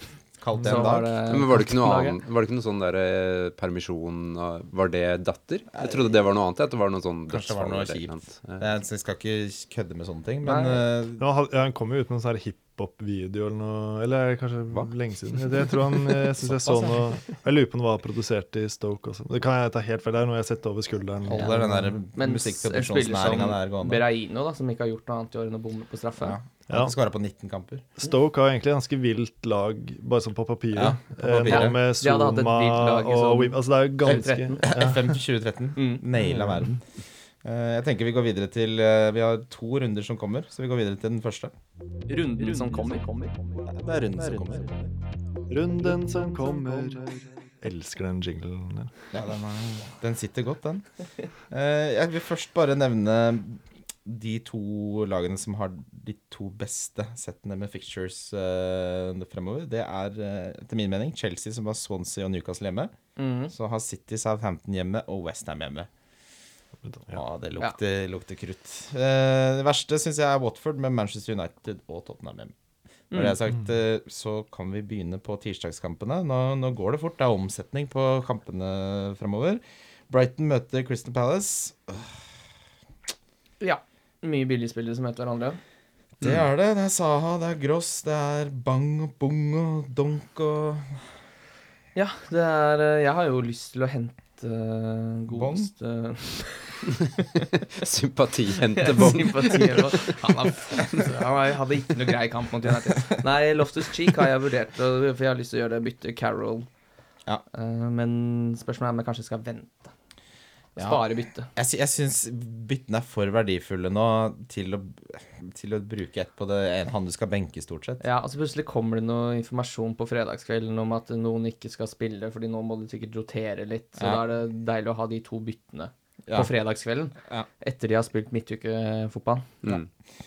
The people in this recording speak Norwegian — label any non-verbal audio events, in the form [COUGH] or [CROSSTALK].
kalt det Så en var dag. det, Men var det ikke noe Laget. annet? Var det ikke noe sånn der eh, permisjon av- Var det datter? Jeg trodde det var noe annet. At det var noe sånn Kanskje det var noe dødsfall eller et eller annet. Jeg, jeg skal ikke kødde med sånne ting, men eh, ja, han, ja, han kom jo ut med en sånn her hiphop-video eller noe, eller kanskje Hva? lenge siden. Jeg, jeg tror han, eh, jeg synes jeg så Såpass, noe, jeg lurer på om det var produsert i Stoke også. Det kan jeg ta helt feil, det er noe jeg har sett over skulderen. holder den der Men en spiller musikkproduksjonsnæringa der som gående. Beraino, da, som ikke har gjort noe annet i år enn å bomme på straffe. Ja. Ja. Han skåra på 19 [LAUGHS] kamper. Stoke har egentlig ganske vilt lag, bare sånn på papiret. Ja, på papiret. Eh, nå med De hadde hatt et Zuma vilt lag i og sånn Wim. Altså, det er jo ganske 2013. ja. FM 2013. Mm. Naila verden. Eh, jeg tenker vi går videre til eh, Vi har to runder som kommer, så vi går videre til den første. Runden som kommer. Det er runden som kommer. Runden som kommer Elsker den jinglen der. Ja, den, er, den sitter godt, den. Eh, jeg vil først bare nevne de to lagene som har de to beste settene med fictures eh, fremover. Det er eh, etter min mening Chelsea, som har Swansea og Newcastle hjemme. Mm. Så har City Southampton hjemme og Westham hjemme. Ja, Ja. Ah, det lukter, lukter krutt. Eh, det verste syns jeg er Watford med Manchester United og Tottenham hjemme. Når det er sagt, eh, så kan vi begynne på tirsdagskampene. Nå, nå går det fort. Det er omsetning på kampene fremover. Brighton møter Crystal Palace. Ja. Mye billigspillere som møter hverandre. Det er det. Det er Saha, det er Gross, det er Bang og Bung og Donk og Ja, det er eh, Jeg har jo lyst til å hente eh, godeste Eh, [LAUGHS] Sympatihentebånd. sympatier. og- Han, har fått- han har- hadde ikke noe grei kamp mot United. Nei, Loftus Cheek har jeg vurdert, og- for jeg har lyst til å gjøre det, bytte Carol. Ja. Eh, men spørsmålet er om jeg kanskje skal vente. Ja. Spare bytte. Jeg, sy jeg syns byttene er for verdifulle nå til å, til å bruke ett på det en han du skal benke, stort sett. Ja, altså plutselig kommer det noe informasjon på fredagskvelden om at noen ikke skal spille, fordi nå må du sikkert rotere litt, så Ja. da er det deilig å ha de to byttene Ja. på fredagskvelden, Ja. etter de har spilt midtukefotball. Mm.